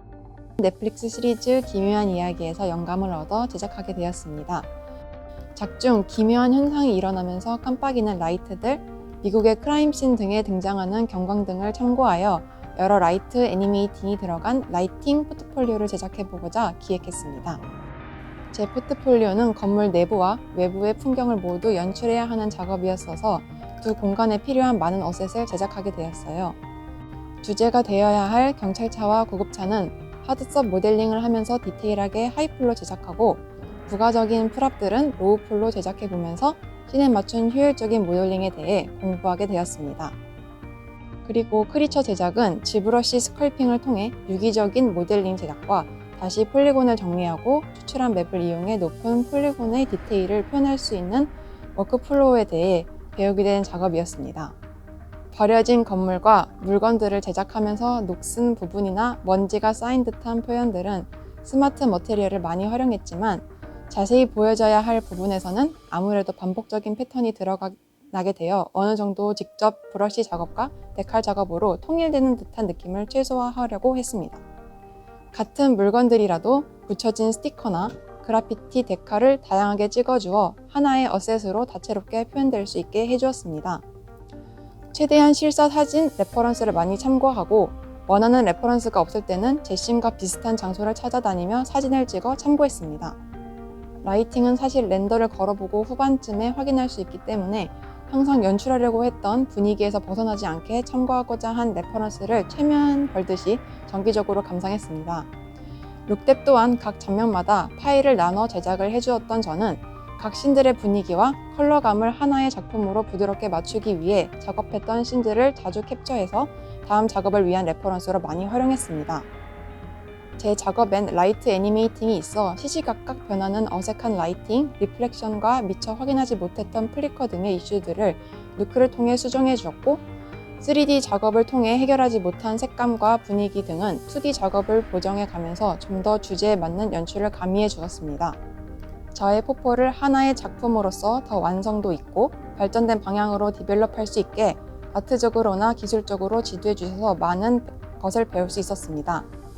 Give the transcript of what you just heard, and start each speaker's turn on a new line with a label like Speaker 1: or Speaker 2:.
Speaker 1: 넷플릭스 시리즈 기묘한 이야기에서 영감을 얻어 제작하게 되었습니다. 작중 기묘한 현상이 일어나면서 깜빡이는 라이트들, 미국의 크라임씬 등에 등장하는 경광등을 참고하여 여러 라이트 애니메이팅이 들어간 라이팅 포트폴리오를 제작해보고자 기획했습니다. 제 포트폴리오는 건물 내부와 외부의 풍경을 모두 연출해야 하는 작업이었어서 두 공간에 필요한 많은 어셋을 제작하게 되었어요. 주제가 되어야 할 경찰차와 구급차는 하드섭 모델링을 하면서 디테일하게 하이풀로 제작하고 부가적인 프랍들은 로우풀로 제작해 보면서 씬에 맞춘 효율적인 모델링에 대해 공부하게 되었습니다. 그리고 크리처 제작은 지브러시 스컬핑을 통해 유기적인 모델링 제작과 다시 폴리곤을 정리하고 추출한 맵을 이용해 높은 폴리곤의 디테일을 표현할 수 있는 워크플로우에 대해 배우게 된 작업이었습니다. 버려진 건물과 물건들을 제작하면서 녹슨 부분이나 먼지가 쌓인 듯한 표현들은 스마트 머테리얼을 많이 활용했지만 자세히 보여져야 할 부분에서는 아무래도 반복적인 패턴이 들어가게 되어 어느 정도 직접 브러쉬 작업과 데칼 작업으로 통일되는 듯한 느낌을 최소화하려고 했습니다. 같은 물건들이라도 붙여진 스티커나 그래피티 데칼을 다양하게 찍어주어 하나의 어셋으로 다채롭게 표현될 수 있게 해주었습니다. 최대한 실사 사진 레퍼런스를 많이 참고하고 원하는 레퍼런스가 없을 때는 제심과 비슷한 장소를 찾아다니며 사진을 찍어 참고했습니다. 라이팅은 사실 렌더를 걸어보고 후반쯤에 확인할 수 있기 때문에 항상 연출하려고 했던 분위기에서 벗어나지 않게 참고하고자 한 레퍼런스를 최면 벌듯이 정기적으로 감상했습니다. 룩뎁 또한 각 장면마다 파일을 나눠 제작을 해주었던 저는 각 신들의 분위기와 컬러감을 하나의 작품으로 부드럽게 맞추기 위해 작업했던 신들을 자주 캡처해서 다음 작업을 위한 레퍼런스로 많이 활용했습니다. 제 작업엔 라이트 애니메이팅이 있어 시시각각 변하는 어색한 라이팅, 리플렉션과 미처 확인하지 못했던 플리커 등의 이슈들을 누크를 통해 수정해 주었고 3D 작업을 통해 해결하지 못한 색감과 분위기 등은 2D 작업을 보정해 가면서 좀 더 주제에 맞는 연출을 가미해 주었습니다. 저의 포포를 하나의 작품으로서 더 완성도 있고 발전된 방향으로 디벨롭할 수 있게 아트적으로나 기술적으로 지도해 주셔서 많은 것을 배울 수 있었습니다.